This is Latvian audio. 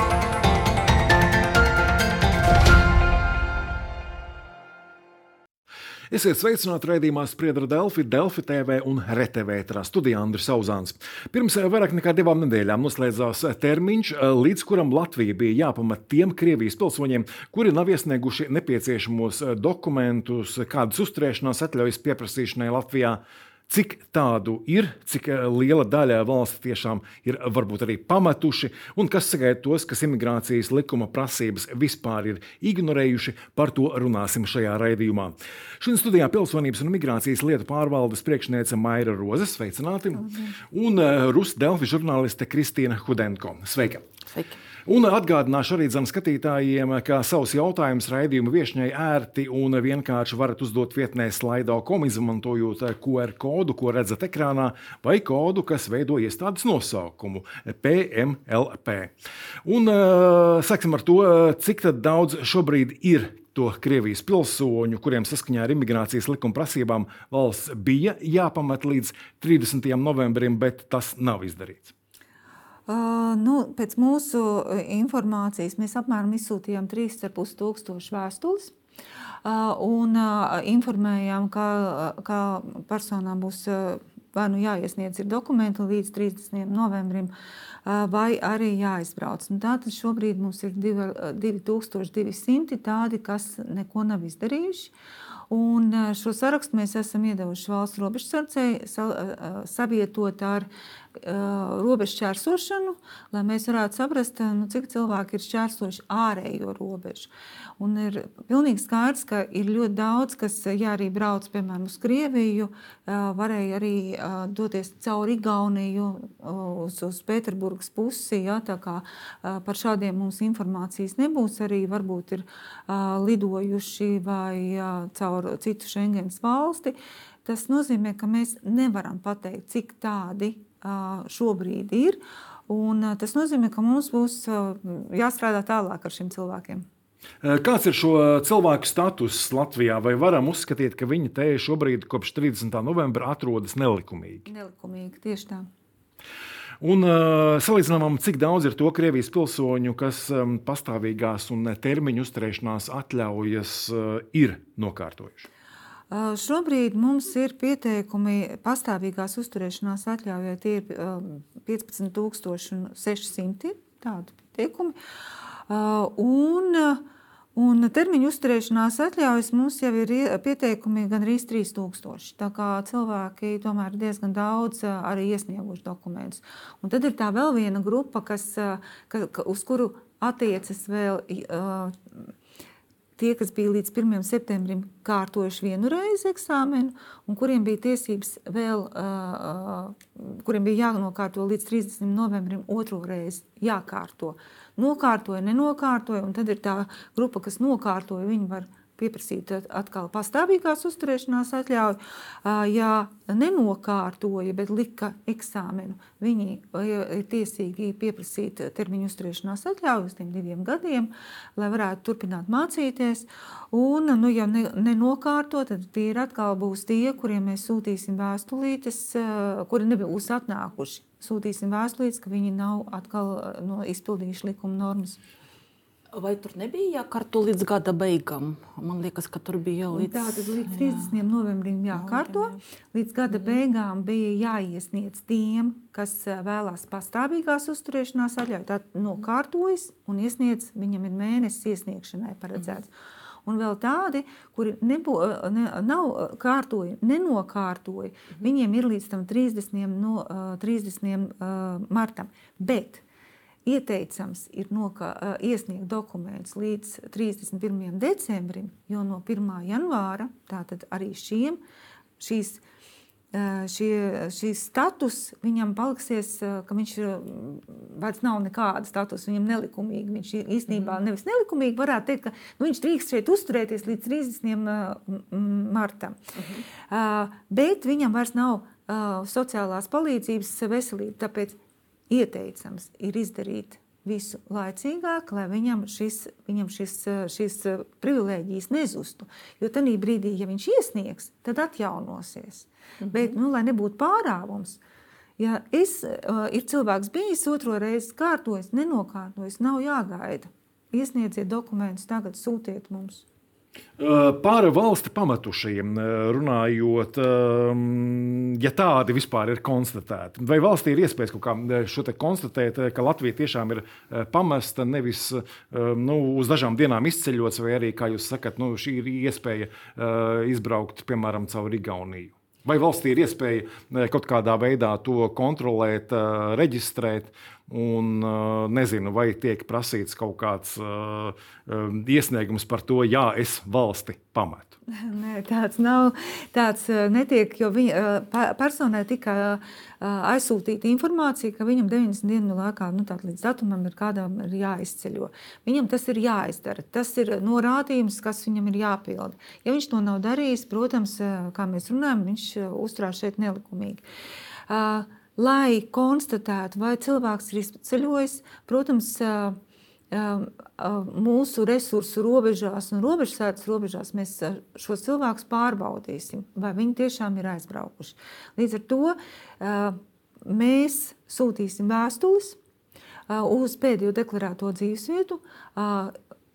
Esiet sveicināti raidījumā Spriedra Delfi, Delfi TV un RTV ētrā studijā Andris Sauzāns. Pirms vairāk nekā divām nedēļām noslēdzās termiņš, līdz kuram Latvija bija jāpamat tiem Krievijas pilsoņiem, kuri nav iesnieguši nepieciešamos dokumentus, kādas uzturēšanās atļaujas pieprasīšanai Latvijā cik tādu ir, cik eh, liela daļa valsts tiešām ir varbūt arī pametuši, un kas sagaida tos, kas imigrācijas likuma prasības vispār ir ignorējuši. Par to runāsim šajā raidījumā. Šodien studijā pilsonības un migrācijas lietu pārvaldes priekšniece Maira Roze, sveicināti, un eh, Rusu Delfi žurnāliste Kristīna Hudenko. Sveika! Sveiki. Un atgādināšu arī zem skatītājiem, ka savus jautājumus raidījuma viesņai ērti un vienkārši varat uzdot vietnē slaido.com, izmantojot QR kodu, ko redzat ekrānā, vai kodu, kas veido iestādes nosaukumu PMLP. Un sāksim ar to, cik daudz šobrīd ir to Krievijas pilsoņu, kuriem saskaņā ar imigrācijas likuma prasībām valsts bija jāpamat līdz 30. novembrim, bet tas nav izdarīts. Uh, nu, pēc mūsu informācijas mēs apmēram izsūtījām 3,5 tūkstošu vēstules. Uh, un uh, informējām, ka, ka personām būs vai nu jāiesniedz dokumenti līdz 30. novembrim, vai arī jāizbrauc. Un tātad šobrīd mums ir 2200 tādi, kas neko nav izdarījuši. Un šo sarakstu mēs esam iedevuši valsts robežsardzei, savietot ar robežu šķērsošanu, lai mēs varētu saprast, nu, cik cilvēki ir šķērsojuši ārējo robežu. Un ir pilnīgi skaidrs, ka ir ļoti daudz, kas, ja arī brauc piemēram uz Krieviju, varēja arī doties cauri Igauniju uz, uz Pēterburgas pusi. Ja, par šādiem mums informācijas nebūs. Arī varbūt ir lidojuši vai caur citu Schengens valsti. Tas nozīmē, ka mēs nevaram pateikt, cik tādi šobrīd ir. Un tas nozīmē, ka mums būs jāstrādā tālāk ar šiem cilvēkiem. Kāds ir šo cilvēku status Latvijā? Vai varam uzskatīt, ka viņi te šobrīd, kopš 30. novembra, atrodas nelikumīgi? Nelikumīgi, tieši tā. Un uh, salīdzinām, cik daudz ir to Krievijas pilsoņu, kas um, pastāvīgās un termiņu uzturēšanās atļaujas uh, ir nokārtojuši. Šobrīd mums ir pieteikumi pastāvīgās uzturēšanās atļaujai. Tie ir 15,600 tādi pieteikumi. Un, un termiņu uzturēšanās atļaujas mums jau ir pieteikumi gandrīz 3000. Tā kā cilvēki tomēr diezgan daudz arī iesnieguši dokumentus. Un tad ir tā vēl viena grupa, kas, ka, uz kuru attiecas vēl. Uh, tie, kas bija līdz 1. septembrim kārtojuši vienu reizi eksāmenu, un kuriem bija tiesības vēl, kuriem bija jānokārto līdz 30. novembrim otro reizi jākārto. Nokārtoja, nenokārtoja, un tad ir tā grupa, kas nokārtoja, viņi var pieprasīt atkal pastāvīgās uzturēšanās atļauju. Ja nenokārtoja, bet lika eksāmenu, viņi ir tiesīgi pieprasīt termiņu uzturēšanās atļauju uz tiem diviem gadiem, lai varētu turpināt mācīties. Un, nu, ja nenokārto, tad tie ir atkal būs tie, kuriem mēs sūtīsim vēstulītes, kuri nebūs atnākuši. Sūtīsim vēstulītes, ka viņi nav atkal no, izpildījuši likuma normas. Vai tur nebija jākārto līdz gada beigām? Man liekas, ka tur bija jau līdz, tā, līdz 30. Jā. novembrim jākārto. Līdz gada mm. beigām bija jāiesniedz tiem, kas vēlās pastāvīgās uzturēšanās atļauju. Tā nokārtojas un iesniedz, viņam ir mēnesis iesniegšanai paredzēts. Mm. Un vēl tādi, kuri nebū, ne, nav kārtoja, nenokārtoja, mm. viņiem ir līdz 30. No, 30. martam. Bet Ieteicams ir nokā, iesniegt dokumentus līdz 31. decembrim, jo no 1. janvāra tātad arī šiem šīs, šie, šīs status viņam paliksies, ka viņš vairs nav nekāda status, viņam nelikumīgi. Viņš īstenībā mm. nevis nelikumīgi varētu teikt, ka nu, viņš drīkst šeit uzturēties līdz 30. martam. Mm -hmm. Bet viņam vairs nav sociālās palīdzības veselība. Tāpēc ieteicams ir izdarīt visu laicīgāk, lai viņam šis, viņam šis, šis privilēģijas nezustu. Jo tajā brīdī, ja viņš iesniegs, tad atjaunosies. Mm -hmm. Bet, nu, lai nebūtu pārāvums, ja es, uh, ir cilvēks bijis otro reizi kārtojis, nenokārtojis, nav jāgaida. Iesniedziet dokumentus, tagad sūtiet mums. Par valsti pametušajiem runājot, ja tādi vispār ir konstatēti, vai valstī ir iespējas kaut kā šo te konstatēt, ka Latvija tiešām ir pamesta, nevis nu, uz dažām dienām izceļots, vai arī, kā jūs sakat, nu, šī ir iespēja izbraukt, piemēram, caur Igauniju? Vai valstī ir iespēja kaut kādā veidā to kontrolēt, reģistrēt Un uh, nezinu, vai tiek prasīts kaut kāds uh, um, iesniegums par to, ja es valsti pametu. Nē, tāds nav. Tāds netiek, jo viņa personai tika aizsūtīta informācija, ka viņam 90 dienu laikā, nu, līdz datumam, ir kādam ir jāizceļo. Viņam tas ir jāizdara. Tas ir norādījums, kas viņam ir jāpilda. Ja viņš to nav darījis, protams, kā mēs runājam, viņš uzturās šeit nelikumīgi. Uh, lai konstatētu, vai cilvēks ir izceļojis. Protams, mūsu resursu robežās un robežsēdes robežās mēs šos cilvēkus pārbaudīsim, vai viņi tiešām ir aizbraukuši. Līdz ar to mēs sūtīsim vēstules uz pēdējo deklarēto dzīvesvietu,